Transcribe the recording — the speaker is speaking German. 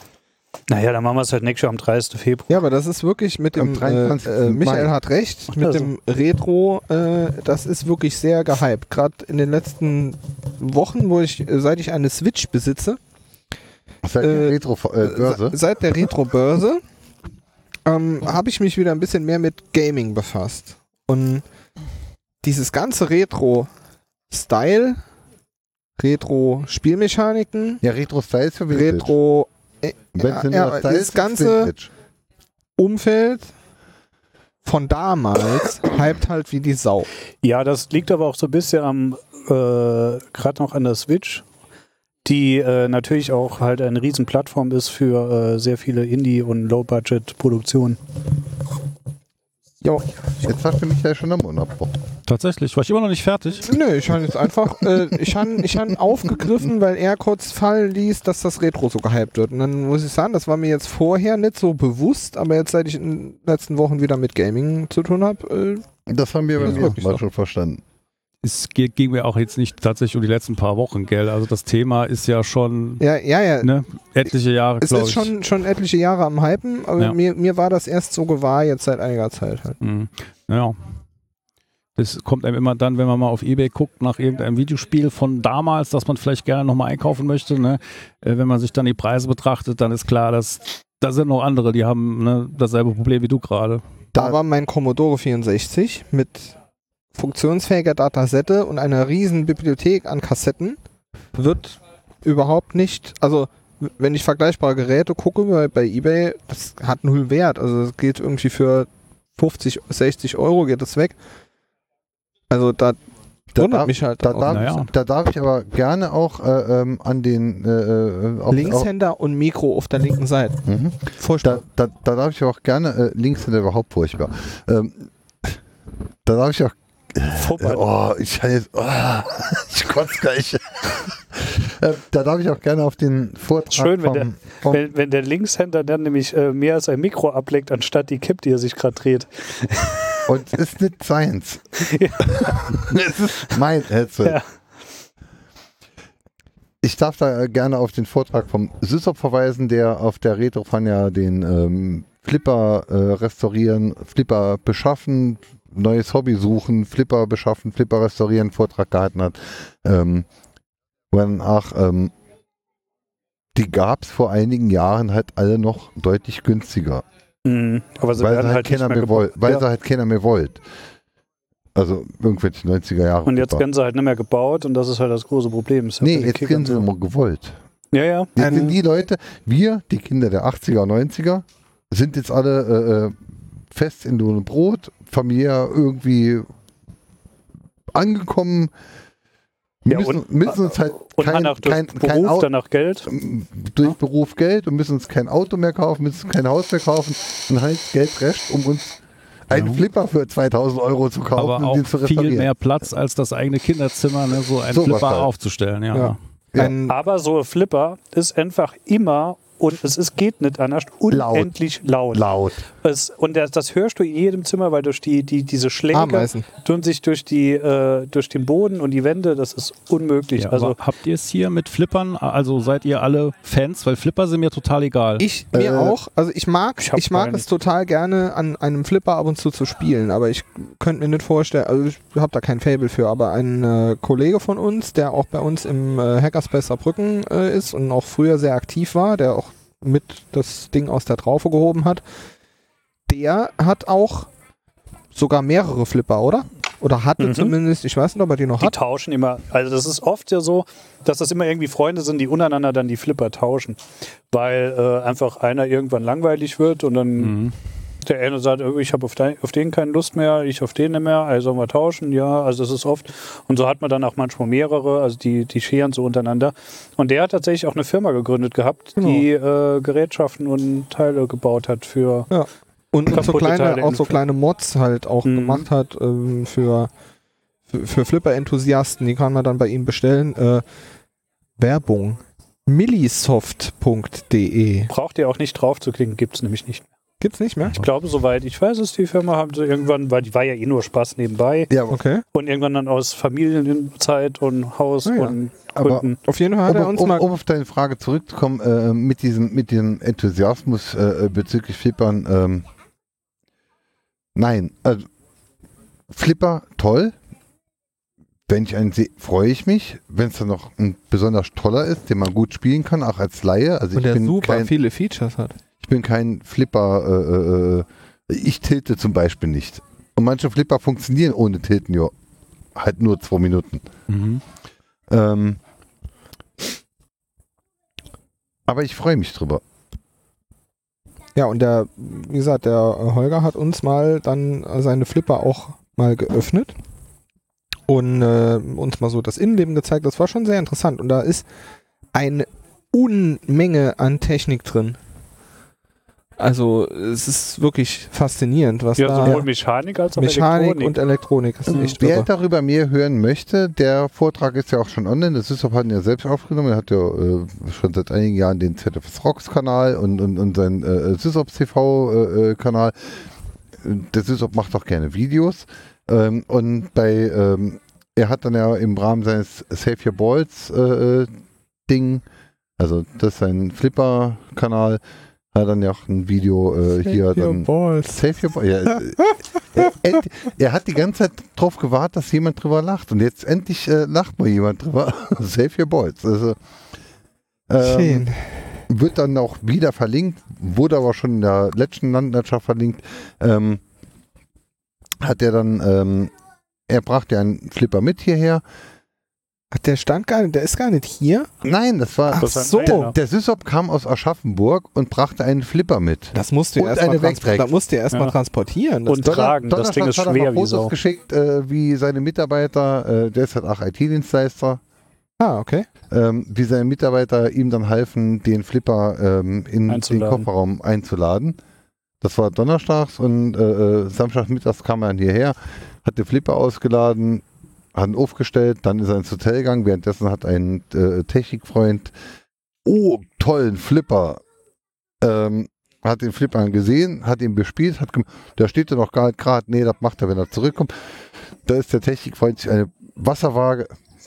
Naja, dann machen wir es halt nächstes Jahr am 30. Februar. Ja, aber das ist wirklich mit Am dem, äh, 23. äh, Michael Mai. hat recht, mit also. dem Retro, äh, das ist wirklich sehr gehypt. Gerade in den letzten Wochen, wo ich, äh, seit ich eine Switch besitze, Seit Äh, der Retro-Börse. se- seit der Retro-Börse, ähm, habe ich mich wieder ein bisschen mehr mit Gaming befasst. Und dieses ganze Retro-Style, Retro-Spielmechaniken, ja, Retro-Style ist für Vintage. Retro Wenn es ja, nur ja, das Style dieses ist, ist ganze- Vintage. Umfeld von damals hypt halt wie die Sau. Ja, das liegt aber auch so ein bisschen am, äh, gerade noch an der Switch, die äh, natürlich auch halt eine riesen Plattform ist für äh, sehr viele Indie- und Low-Budget-Produktionen. Jo. Jetzt hast du mich ja schon am Unabbruch. Tatsächlich, war ich immer noch nicht fertig. Nö, ich habe jetzt einfach, äh, ich habe ich hab aufgegriffen, weil er kurz fallen ließ, dass das Retro so gehypt wird. Und dann muss ich sagen, das war mir jetzt vorher nicht so bewusst, aber jetzt seit ich in den letzten Wochen wieder mit Gaming zu tun habe, äh, Das haben wir Ja, beim ist ersten wirklich Mal so. schon verstanden. Es geht, ging mir auch jetzt nicht tatsächlich um die letzten paar Wochen, gell? Also das Thema ist ja schon ja, ja, ja. ne, etliche Jahre, Es glaube ist ich. schon, schon etliche Jahre am Hypen, aber Ja. mir, mir war das erst so gewahr, jetzt seit einiger Zeit halt. Mhm. Ja. Das kommt einem immer dann, wenn man mal auf Ebay guckt, nach irgendeinem Videospiel von damals, das man vielleicht gerne nochmal einkaufen möchte. Ne? Äh, Wenn man sich dann die Preise betrachtet, dann ist klar, dass da sind noch andere, die haben ne, dasselbe Problem wie du gerade. Da war mein Commodore 64 mit funktionsfähiger Datasette und einer riesen Bibliothek an Kassetten wird überhaupt nicht, also w- wenn ich vergleichbare Geräte gucke bei- bei eBay, das hat null Wert. Also das geht irgendwie für 50, 60 Euro geht das weg. Also da Da wundert darf- mich halt. Da auch. darf, Naja. da darf ich aber gerne auch äh, ähm, an den äh, äh, auf, auf, Linkshänder und Mikro auf der linken Seite. Mhm. Furchtbar. da, da, da darf ich auch gerne, äh, links sind ja überhaupt furchtbar. Ähm, da darf ich auch, Vorbei. oh, ich kann jetzt, oh, ich kotze gleich. Äh, da darf ich auch gerne auf den Vortrag Schön, wenn vom, der- vom Wenn, wenn der Linkshänder dann nämlich äh, mehr als ein Mikro ableckt, anstatt die Kipp, die er sich gerade dreht. und es ist nicht seins. Ja. es ist mein Headset. Ja. Ich darf da äh, gerne auf den Vortrag vom Süßop verweisen, der auf der Retrofan ja den ähm, Flipper äh, restaurieren, Flipper beschaffen, neues Hobby suchen, Flipper beschaffen, Flipper restaurieren, Vortrag gehalten hat. Ähm, wo dann auch, ähm, die gab es vor einigen Jahren halt alle noch deutlich günstiger, Mhm. Aber sie weil, sie werden halt halt nicht keiner mehr mehr gebaut. wollt, weil Ja. sie halt keiner mehr wollt. Also irgendwelche 90er Jahre. Und jetzt Flipper. werden sie halt nicht mehr gebaut und das ist halt das große Problem. Das hat Nee, ja die jetzt Kick werden und sie so. immer gewollt. Ja, ja. Jetzt Eine- sind die Leute, wir, die Kinder der 80er, 90er, sind jetzt alle äh, äh, fest in Lohn und Brot, familiär irgendwie angekommen. Ja, müssen, und- müssen uns halt Und kein, haben auch durch kein, Beruf kein Au- danach Geld. durch Beruf Geld und müssen uns kein Auto mehr kaufen, müssen uns kein Haus mehr kaufen und halt Geld recht, um uns einen Ja. Flipper für 2000 Euro zu kaufen Aber und auch den zu viel reparieren. mehr Platz als das eigene Kinderzimmer, ne, so einen So was Flipper halt. aufzustellen. Ja. Ja. Ja. Ein, Aber so ein Flipper ist einfach immer und es ist, geht nicht anders. Unendlich laut. Laut. Es, und das, das hörst du in jedem Zimmer, weil durch die, die, diese Schläge Ameisen. tun sich durch, die, äh, durch den Boden und die Wände. Das ist unmöglich. Ja, also aber habt ihr es hier mit Flippern? Also seid ihr alle Fans? Weil Flipper sind mir total egal. Ich, mir Äh, auch. Also ich mag, ich ich, hab mag keine. es total gerne, an einem Flipper ab und zu zu spielen, aber ich könnte mir nicht vorstellen, also ich habe da kein Fable für, aber ein äh, Kollege von uns, der auch bei uns im äh, Hackerspace Saarbrücken äh, ist und auch früher sehr aktiv war, der auch mit das Ding aus der Traufe gehoben hat, der hat auch sogar mehrere Flipper, oder? Oder hatte Mhm. zumindest, ich weiß nicht, ob er die noch die hat. tauschen immer. Also das ist oft ja so, dass das immer irgendwie Freunde sind, die untereinander dann die Flipper tauschen. Weil äh, einfach einer irgendwann langweilig wird und dann Mhm. der eine sagt, oh, ich habe auf, dein- auf den keine Lust mehr, ich auf den nicht mehr, also sollen wir tauschen, ja, also das ist oft. Und so hat man dann auch manchmal mehrere, also die, die scheren so untereinander. Und der hat tatsächlich auch eine Firma gegründet gehabt, die äh, Gerätschaften und Teile gebaut hat für Und so kaputte Teile kleine, in auch so Flipper. kleine Mods halt auch Mhm. gemacht hat ähm, für, für, für Flipper-Enthusiasten, die kann man dann bei ihm bestellen. Äh, Werbung. Millisoft.de. braucht ihr auch nicht drauf zu klicken, gibt es nämlich nicht. Gibt's nicht mehr? Ich glaube, soweit ich weiß, ist die Firma haben sie irgendwann, weil die war ja eh nur Spaß nebenbei Ja, um, Okay. und irgendwann dann aus Familienzeit und Haus Ah ja. und aber Kunden. Auf jeden Fall hat er um, uns um, mal. um auf deine Frage zurückzukommen, äh, mit, diesem, mit diesem Enthusiasmus äh, bezüglich Flippern, ähm, nein, also Flipper toll. Wenn ich einen sehe, freue ich mich. Wenn es dann noch ein besonders toller ist, den man gut spielen kann, auch als Laie. Also ich bin, kein, viele Features hat. ich bin kein Flipper. Äh, äh, ich tilte zum Beispiel nicht. Und manche Flipper funktionieren ohne Tilten, ja. Halt nur zwei Minuten. Mhm. Ähm, aber ich freue mich drüber. Ja, und der, wie gesagt, der äh, Holger hat uns mal dann äh, seine Flipper auch mal geöffnet und äh, uns mal so das Innenleben gezeigt. Das war schon sehr interessant. Und da ist eine Unmenge an Technik drin. Also es ist wirklich faszinierend, was Ja, da sowohl Mechanik als auch Mechanik Elektronik. und Elektronik ist. Echt Wer irre. darüber mehr hören möchte, der Vortrag ist ja auch schon online. Das ist hat ihn ja selbst aufgenommen. Er hat ja äh, schon seit einigen Jahren den ZFS Rocks Kanal und, und, und seinen äh, SysOps TV äh, äh, Kanal. Der SysOp macht auch gerne Videos. Ähm, und bei, ähm, er hat dann ja im Rahmen seines Save Your Balls äh, äh, Ding, also das ist sein Flipper Kanal, hat er dann ja auch ein Video äh, hier dann. Save your boy. Ja, äh, er, er, er hat die ganze Zeit drauf gewartet, dass jemand drüber lacht. Und jetzt endlich äh, lacht mal jemand drüber. Save your boys. Also, ähm, Schön. Ähm, wird dann auch wieder verlinkt, wurde aber schon in der letzten Landwirtschaft verlinkt. Ähm, hat er dann, ähm, er brachte einen Flipper mit hierher. Ach, der stand gar nicht, der ist gar nicht hier. Nein, das war. Ach Das ist so, ein eigener. Der Sysop kam aus Aschaffenburg und brachte einen Flipper mit. das musst du Und ja erstmal eine transport Wegträg. das musst du ja erst mal Ja. transportieren. Das Und tragen. Das Ding ist hat er schwer noch wie Fotos Sau. geschickt, äh, wie seine Mitarbeiter, äh, der ist halt auch IT-Dienstleister, ah, okay. ähm, wie seine Mitarbeiter ihm dann halfen, den Flipper ähm, in den Einzuladen. Kofferraum einzuladen. Das war donnerstags und äh, äh, Samstagmittags kam er dann hierher, hat den Flipper ausgeladen, hat ihn aufgestellt, dann ist er ins Hotel gegangen. Währenddessen hat ein äh, Technikfreund, oh, tollen Flipper, ähm, hat den Flipper gesehen, hat ihn bespielt, hat gem- da steht er noch gar nicht gerade, nee, das macht er, wenn er zurückkommt. Da ist der Technikfreund sich eine Wasserwaage,